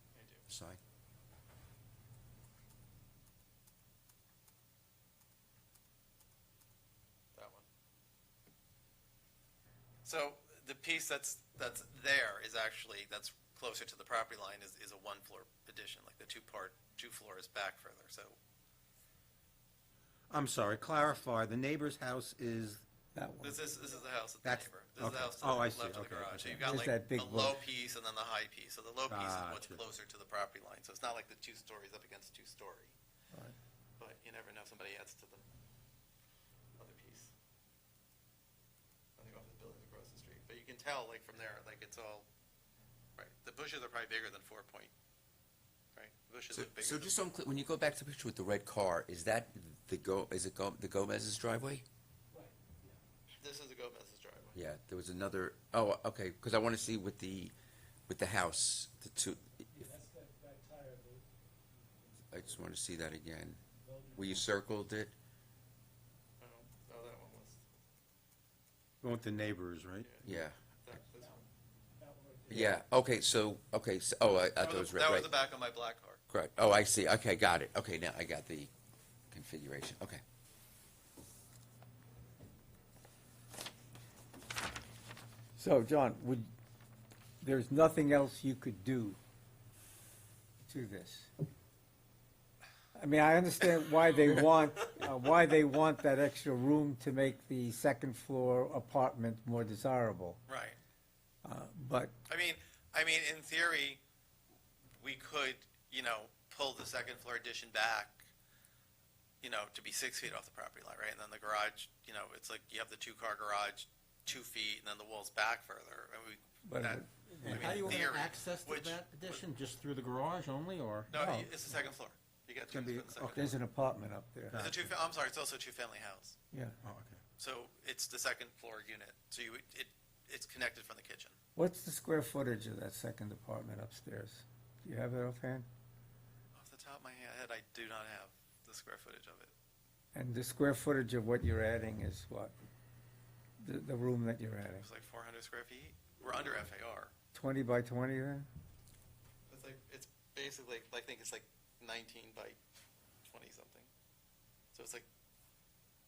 I do. side? That one. So the piece that's, that's there is actually, that's closer to the property line is, is a one-floor addition, like the two-part, two floors back further, so I'm sorry, clarify, the neighbor's house is, That one. this is, this is the house of the That's- neighbor. This is the okay. house to Oh, I the see. left of the Okay, garage, so okay. you've got There's like that big the low bush. piece and then the high piece, so the low piece is what's Gotcha. closer to the property line, so it's not like the two stories up against two-story. Right. But you never know, somebody adds to the other piece. I think off the building across the street, but you can tell, like, from there, like, it's all, right, the bushes are probably bigger than four point, right? The Bushes So, look so bigger just than, so I'm clear, when you go back to the picture with the red car, is that the Go, is it Go, the Gomez's driveway? this is the Gomez's driveway. Yeah, there was another, oh, okay, because I want to see with the, with the house, the two, That's that, that tire, the, I just want to see that again. Where you circled it? Oh, oh, that one was, you want the neighbors, right? Yeah, that, this one. that one. yeah, okay, so, okay, so, oh, I, I That thought it was was, the- red, that right. was the back of my black car. Correct. Oh, I see. Okay, got it. Okay, now I got the configuration. Okay. So, John, would, there's nothing else you could do to this? I mean, I understand why they want, uh, why they want that extra room to make the second floor apartment more desirable, Right. uh, but I mean, I mean, in theory, we could, you know, pull the second floor addition back, you know, to be six feet off the property line, right? And then the garage, you know, it's like you have the two-car garage, two feet, and then the wall's back further, and we, But- that, I And mean, how do in you want theory. access to which- that addition, just through the garage only, or? No, No. it's the second floor. You got to, Can it's be- the second floor. there's an apartment up there, It's a two, fa- I'm sorry, it's also a two-family house, yeah. Oh, okay. so it's the second floor unit, so you, would- it, it's connected from the kitchen. What's the square footage of that second apartment upstairs? Do you have that offhand? Off the top of my head, I do not have the square footage of it. And the square footage of what you're adding is what? The, the room that you're adding, It's like four hundred square feet. We're under FAR. twenty by twenty then? It's like, it's basically, I think it's like nineteen by twenty something. So it's like